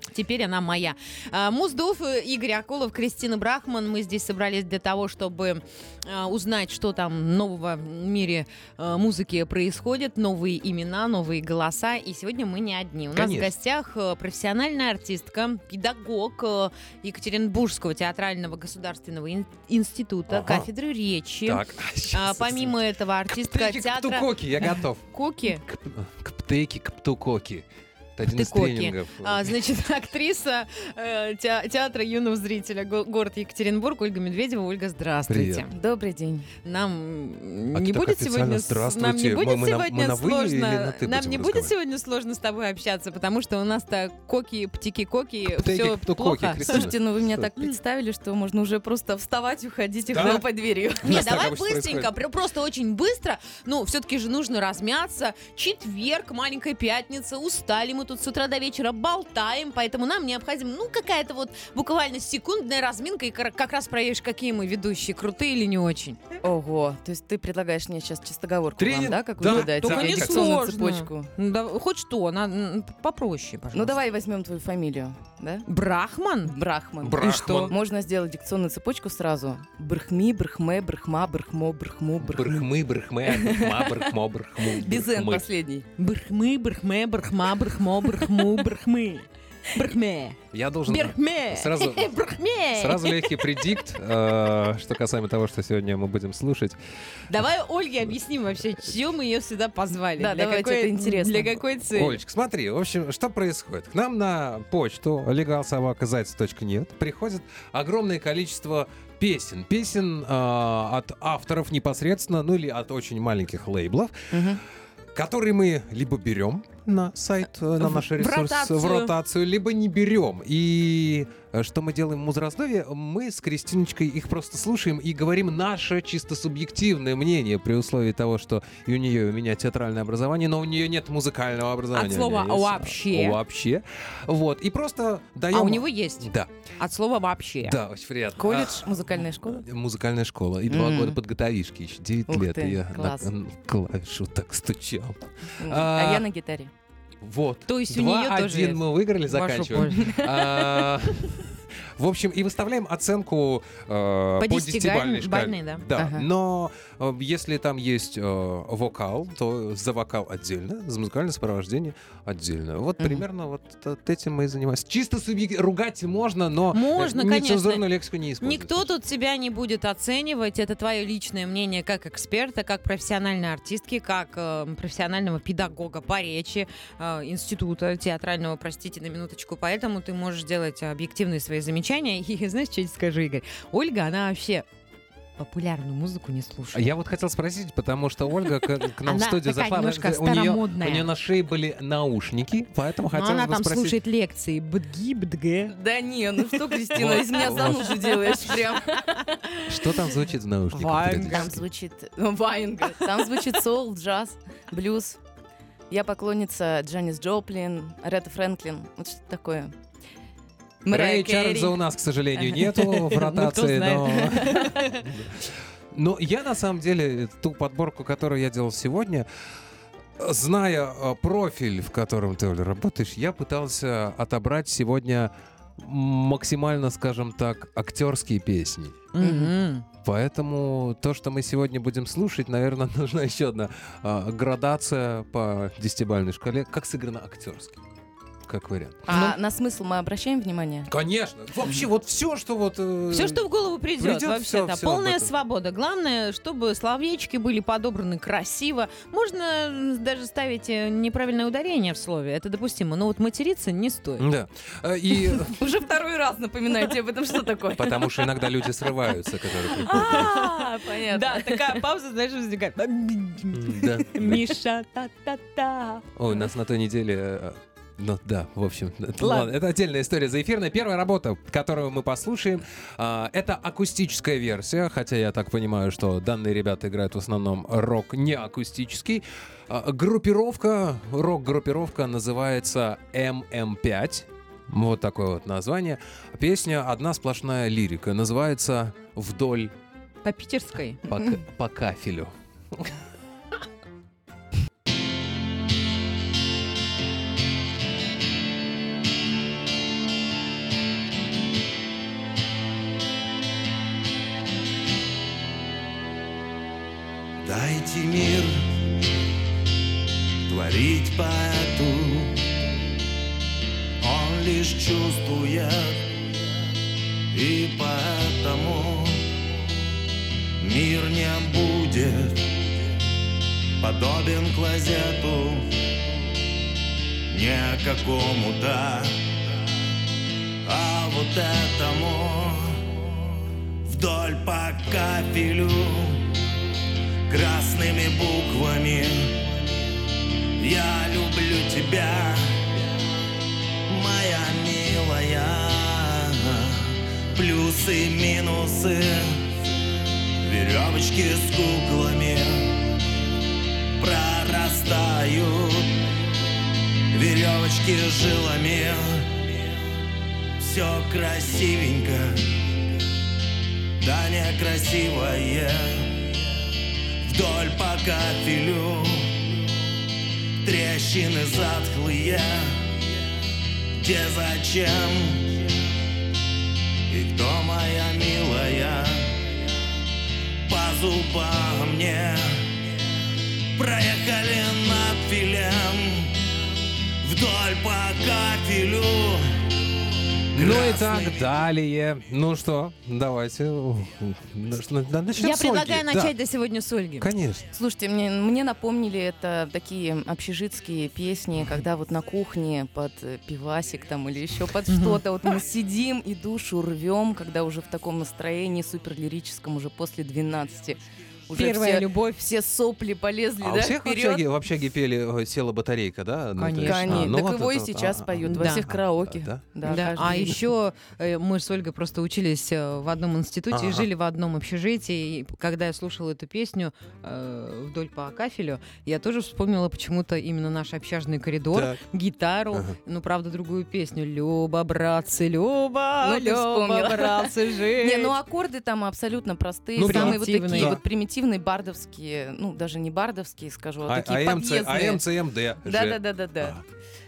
Теперь она моя. А, Муздов, э, Игорь Акулов, Кристина Брахман. Мы здесь собрались для того, чтобы а, узнать, что там нового в мире э, музыки происходит, новые имена, новые голоса. И сегодня мы не одни. У Конечно. нас в гостях э, профессиональная артистка, педагог э, Екатеринбургского театрального государственного ин- института, Ага. кафедры речи. Так, А, сейчас, помимо этого, извините. артистка Птыки, театра ктукоки, я готов. Коки. К п- к птеки, к птукоки. Это один из Птыкоки. тренингов. А, значит, актриса э, те- театра юного зрителя го- город Екатеринбург Ольга Медведева. Ольга, здравствуйте. Добрый день. Нам м, А ты не так будет официально сегодня, с- нам «Здравствуйте». Мы- не будет мы на- мы сегодня на «вы» или на сложно, «ты» нам будем не будет разговаривать? сегодня сложно с тобой общаться, потому что у нас то коки, птики, коки, Птеки, все птукоки, плохо. Кристина. Слушайте, ну вы меня Что? так представили, что можно уже просто вставать, уходить и Да? хлопать дверью. Не, нас так давай обычно быстренько, происходит. пр- просто очень быстро. Ну, все-таки же нужно размяться. Четверг, маленькая пятница, устали мы тут с утра до вечера, болтаем, поэтому нам необходима, ну, какая-то вот буквально секундная разминка, и кар- как раз проверишь, какие мы ведущие, крутые или не очень. Ого, то есть ты предлагаешь мне сейчас чистоговорку, Тренинг? нам, да, Да, какую-то дать? только не Реакционную сложно. цепочку. Ну, да, хоть что, на- м, попроще, пожалуйста. Ну давай возьмем твою фамилию, да? Брахман? Брахман. Брахман. И что? Можно сделать дикционную цепочку сразу. Брхми, брхме, брхма, брхмо, брхму, брхму. Брхмы, брхме, брхма, брхмо, брхму. Без «н» брхмы. последний. Брхмы, брхме, брхма, брхмо, брхму, брхмы. Брхме. Я должен Брхме. сразу- Брхме. сразу легкий предикт, э, что касаемо того, что сегодня мы будем слушать. Давай Ольге объясним вообще, чем мы ее сюда позвали. Да, давайте, какой- это интересно. Для какой цели? Олечка, смотри, в общем, что происходит? К нам на почту legalsobakazaitz.нет приходит огромное количество песен. Песен э, от авторов непосредственно, ну или от очень маленьких лейблов, Мгм. которые мы либо берем на сайт, э, на В- наш в ресурс, ротацию. в ротацию, либо не берем. И э, что мы делаем в Музраздове? Мы с Кристиночкой их просто слушаем и говорим наше чисто субъективное мнение при условии того, что и у нее, и у меня театральное образование, но у нее нет музыкального образования. От слова У меня есть, «вообще». э, Вообще. Вот. И просто даем... А у него есть. Да, От слова вообще. да, очень приятно. Колледж, музыкальная школа? А, Музыкальная школа. И два М. года подготовишки еще. Девять Ух лет. ты, И я на- класс. на клавишу так стучал. М, А. А я на гитаре. Вот. То есть у Два, нее тоже один есть. мы выиграли, В вашу заканчиваем. пользу. А, В общем, и выставляем оценку э, по десятибалльной десятибалльной бальной, шкале. да. Ага. но э, если там есть э, вокал, то за вокал отдельно, за музыкальное сопровождение отдельно. Вот Мгм. примерно вот э, этим мы и занимаемся. Чисто субъек- ругать можно, но э, Можно, конечно. нецензурную лексику не использовать. Никто тут тебя не будет оценивать. Это твое личное мнение как эксперта, как профессиональной артистки, как э, профессионального педагога по речи, э, института театрального, простите, на минуточку. Поэтому ты можешь делать объективные свои замечания. И знаешь, что я тебе скажу, Игорь? Ольга, она вообще популярную музыку не слушает. Я вот хотел спросить, потому что Ольга к, к нам Она в студию такая зашла, она- немножко у нее, у старомодная. нее на шее были наушники, поэтому Но хотелось Ну, она бы там спросить, слушает лекции. Бдги, бдг. Да не, ну что, Кристина, Вот, из меня вот. зануду делаешь прям. что там звучит в наушниках? Ванга. периодически? Там звучит вайнга, там звучит соул, джаз, блюз. Я поклонница Джанис Джоплин, Ретта Фрэнклин. Вот что такое. Рэй Мэрайя Чарльза у Кэрри. Ну, нас, к сожалению, нету в ротации, но... Но я, на самом деле, ту подборку, которую я делал сегодня, зная э, профиль, в котором ты, Оля, работаешь, я пытался отобрать сегодня максимально, скажем так, актерские песни. Мгм. Поэтому то, что мы сегодня будем слушать, наверное, нужна еще одна э, градация по десятибальной шкале. Как сыграно актерски? Как вариант. А на смысл мы обращаем внимание? Конечно. Вообще, вот все, что вот... э, Все, что в голову придет, придёт всё- вообще-то. всё об Полная этом. свобода. Главное, чтобы словечки были подобраны красиво. Можно м, даже ставить э, неправильное ударение в слове. Это допустимо. Но вот материться не стоит. Да. Э, И Уже второй раз напоминаю тебе об этом, что такое. потому что иногда люди срываются, которые приходят. А, понятно. такая пауза, знаешь, возникает. М, да, да. Миша, та-та-та. Ой, у нас на той неделе э, Ну да, в общем, это, Ладно. ладно, это отдельная история за эфирная. Первая работа, которую мы послушаем, а, это акустическая версия, хотя я так понимаю, что данные ребята играют в основном рок не акустический. А, группировка, рок-группировка называется ММ5. Вот такое вот название. Песня «Одна сплошная лирика». Называется «Вдоль По питерской. по, к- по кафелю». Дайте мир творить поэту Он лишь чувствует И поэтому Мир не будет Подобен клозету Не какому-то А вот этому Вдоль по капелю красными буквами Я люблю тебя, моя милая Плюсы, минусы, веревочки с куклами Прорастают веревочки с жилами Все красивенько, да некрасивое Вдоль по кафелю Трещины затхлые Где зачем И кто моя милая По зубам мне Проехали над филем Вдоль по кафелю Ну и Красными так далее. Ну что, давайте. у- у- на- на- начнем Я с Ольги. предлагаю Да, начать до сегодня с Ольги. Конечно. Слушайте, мне, мне напомнили это такие общежитские песни, когда вот на кухне под э, пивасик там или еще под что-то вот мы сидим и душу рвем, когда уже в таком настроении супер лирическом уже после 12. Уже Первая все, любовь. все сопли полезли, А у да, всех в вперед. общаге, в общаге пели э, «Села батарейка», да? Ну, то есть- Конечно. Конечно. а, ну так вот его и это вот, сейчас а, а, поют а, во Да. всех караоке. Да? Да, Да, каждый А день. еще э, мы с Ольгой просто учились э, в одном институте и Ага. жили в одном общежитии. И когда я слушала эту песню э, вдоль по кафелю, я тоже вспомнила почему-то именно наш общажный коридор, Так. гитару, Ага. ну правда другую песню. Люба, братцы, Люба, Ну, ты Люба, вспомнила. братцы, жить. Не, ну аккорды там абсолютно простые, Ну, самые вот примитивные. такие Да. вот примитивные бардовские, ну даже не бардовские, скажу, а, А- такие АМЦ, подъездные. АМЦ, Да, да, да, да, да.